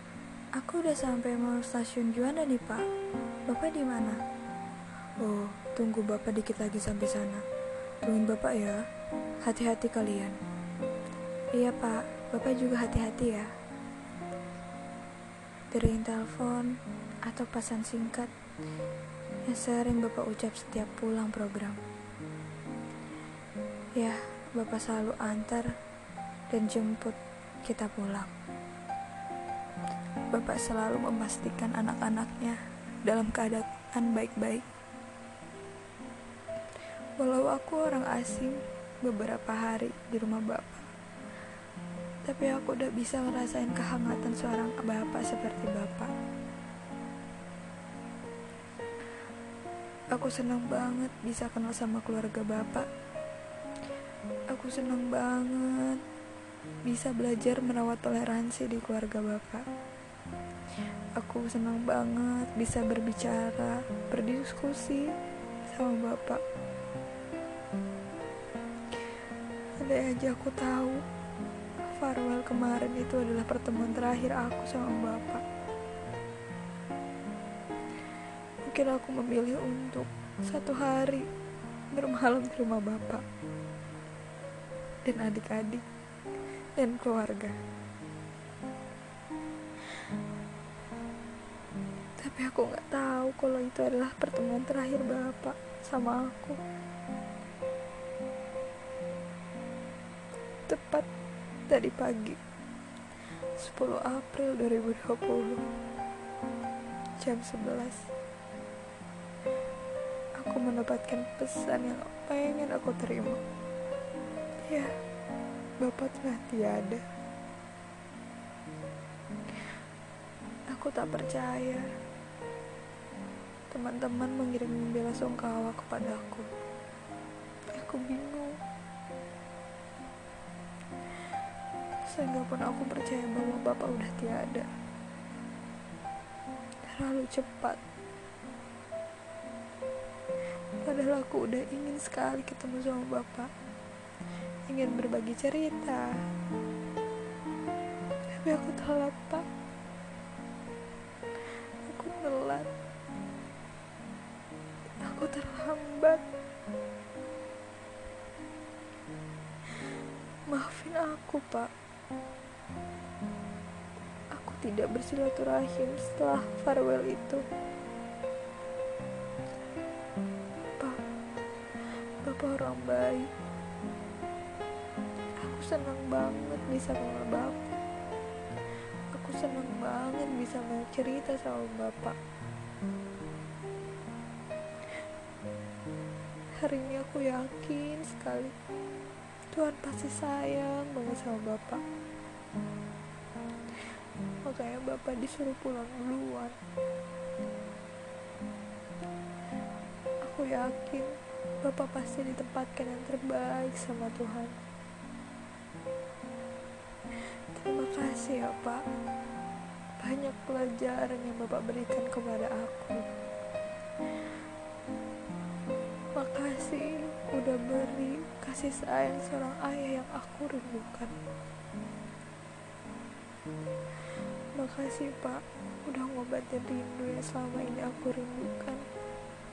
Aku udah sampai mau stasiun Juanda nih, Pak. Bapak di mana? Oh, tunggu Bapak dikit lagi sampai sana. Tungguin Bapak ya. Hati-hati kalian. Iya, Pak. Bapak juga hati-hati ya. Dering telepon atau pesan singkat yang sering Bapak ucap setiap pulang program. Ya, Bapak selalu antar dan jemput kita pulang. Bapak selalu memastikan anak-anaknya dalam keadaan baik-baik. Walau aku orang asing beberapa hari di rumah Bapak, tapi aku udah bisa ngerasain kehangatan seorang Bapak seperti Bapak. Aku senang banget bisa kenal sama keluarga Bapak. Aku senang banget bisa belajar merawat toleransi di keluarga Bapak. Aku senang banget bisa berbicara, berdiskusi sama Bapak. Andai aja aku tahu farewell kemarin itu adalah pertemuan terakhir aku sama Bapak. Mungkin aku memilih untuk satu hari bermalam di rumah Bapak dan adik-adik dan keluarga. Tapi aku nggak tahu kalau itu adalah pertemuan terakhir Bapak sama aku. Tepat tadi pagi, 10 April 2020, jam 11 aku mendapatkan pesan yang pengen aku terima. Ya, Bapak telah tiada. Aku tak percaya. Teman-teman mengirim bela sungkawa kepadaku. Aku bingung. Sehingga pun aku percaya bahwa Bapak udah tiada. Terlalu cepat Padahal aku udah ingin sekali ketemu sama Bapak. Ingin berbagi cerita. Tapi aku telat, Pak. Aku telat. Aku terlambat. Maafin aku, Pak. Aku tidak bersilaturahim setelah farewell itu. Bapak orang baik. Senang banget bisa kenal Bapak. Aku senang banget bisa mau cerita sama Bapak. Hari ini aku yakin sekali Tuhan pasti sayang banget sama Bapak. Makanya Bapak disuruh pulang duluan. Aku yakin Bapak pasti ditempatkan yang terbaik sama Tuhan. Terima kasih ya Pak. Banyak pelajaran yang Bapak berikan kepada aku. Makasih udah beri kasih sayang seorang ayah yang aku rindukan. Makasih Pak, udah ngobatin rindu yang selama ini aku rindukan